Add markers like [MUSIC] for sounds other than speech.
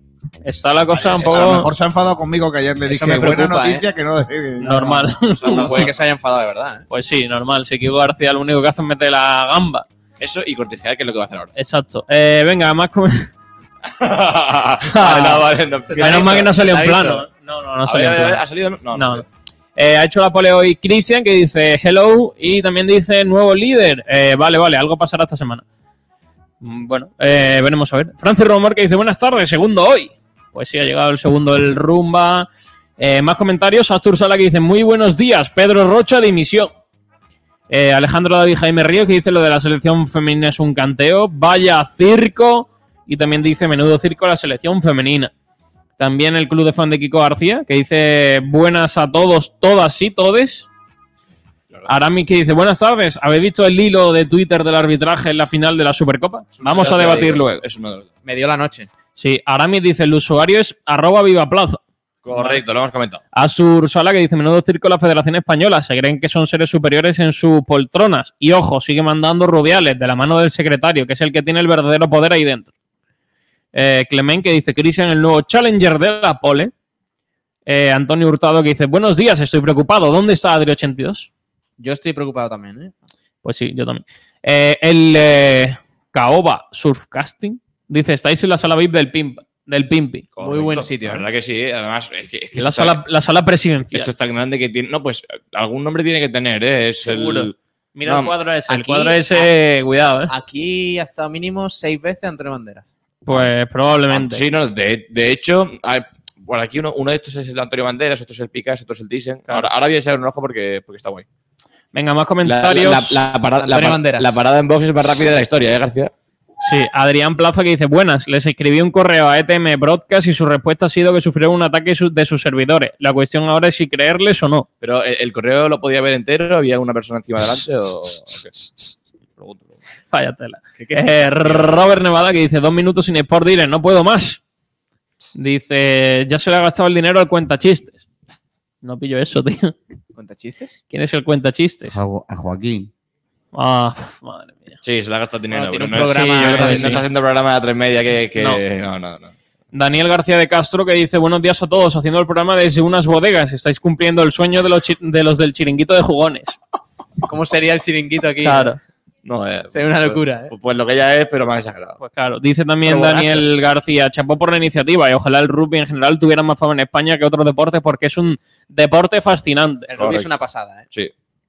Está la cosa un A lo poco mejor se ha enfadado conmigo que ayer le Oh. Eso dije me preocupa, ¿eh? buena noticia que no. normal. [LAUGHS] No [LAUGHS] puede que se haya enfadado de verdad. ¿eh? Pues sí, normal. Si Kiko García lo único que hace es meter la gamba. Eso y cortejear, que es lo que va a hacer [LAUGHS] ahora. Exacto. Eh, venga, más com- vale, no, vale, [LAUGHS] no. Menos mal que no salió en ¿Está visto? plano. No, no, no A ver, salió a en ver, a ver, plano. ¿Ha salido? No. No. Eh, ha hecho la pole hoy Cristian, que dice hello y también dice nuevo líder. Eh, vale, vale, algo pasará esta semana. Mm, Bueno, eh, veremos a ver. Francis Romar que dice buenas tardes, segundo hoy. Pues sí, ha llegado el segundo el Rumba. Eh, más comentarios. Astur Sala que dice muy buenos días, Pedro Rocha, dimisión. Eh, Alejandro David Jaime Ríos que dice lo de la selección femenina es un canteo. Vaya circo. Y también dice menudo circo la selección femenina. También el club de fan de Kiko García, que dice buenas a todos, todas y todes. Aramis que dice, buenas tardes, ¿habéis visto el hilo de Twitter del arbitraje en la final de la Supercopa? Vamos a debatir luego. Es una de las- Me dio la noche. Sí, Aramis dice, el usuario es arroba viva plaza. Correcto, lo hemos comentado. Azur Sala que dice, menudo circo la Federación Española, se creen que son seres superiores en sus poltronas. Y ojo, sigue mandando rubiales de la mano del secretario, que es el que tiene el verdadero poder ahí dentro. Eh, Clement que dice, Cristian, el nuevo challenger de la pole. Eh, Antonio Hurtado que dice, buenos días, estoy preocupado, ¿dónde está Adri82? Yo estoy preocupado también, ¿eh? Pues sí, yo también. Eh, el eh, Caoba Surfcasting dice, estáis en la sala VIP del, pimp, del Pimpi. Muy buen sitio. La ¿eh? verdad que sí, eh. además. Es que, es que La esto sala, la sala está- presidencial. Esto es tan grande que tiene. No, pues algún nombre tiene que tener, ¿eh? Es Seguro. el. Mira el Vamos, cuadro ese. el aquí- cuadro ese, cuidado, ¿eh? Aquí hasta mínimo seis veces Antonio Banderas. Pues probablemente. Ah, Sí, no, de, de hecho, hay- por aquí uno, uno de estos es el de Antonio Banderas, otro es el Picas, otro es el Thyssen. Claro. Ahora, ahora voy a echar un ojo porque, porque está guay. Venga, más La, comentarios. la- la parada, la Antonio par- Banderas. la parada en boxes más rápida de la historia, ¿eh, García? Sí, Adrián Plaza que dice, buenas, les escribí un correo a ETM Broadcast y su respuesta ha sido que sufrieron un ataque su- de sus servidores. La cuestión ahora es si creerles o no. [LAUGHS] Pero el, el correo lo podía ver entero, había una persona encima delante o. o qué? Pregunto, pregunto. Vaya tela. Eh, Robert Nevada que dice, dos minutos sin Sport Direct, no puedo más. Dice, ya se le ha gastado el dinero al cuenta chistes. No pillo eso, tío. ¿Cuenta chistes? ¿Quién es el cuenta chistes? A Jo- a Joaquín. Ah, pf, madre mía. [LAUGHS] Sí, se le ha gastado dinero. Bueno, tiene pero un no es- programa, sí, yo creo que sí. no está haciendo programa de a tres media que. que- no, No. no, no. Daniel García de Castro que dice buenos días a todos, haciendo el programa desde unas bodegas. Estáis cumpliendo el sueño de los, chi- de los del chiringuito de jugones. ¿Cómo sería el chiringuito aquí? Claro, No, eh, Sería una locura, ¿eh? Pues, pues lo que ella es, pero más exagerado. pues claro. Dice también Pero borrachos. Daniel García, chapó por la iniciativa y ojalá el rugby en general tuviera más fama en España que otros deportes porque es un deporte fascinante. El rugby es Correcto. una pasada, ¿eh? Sí.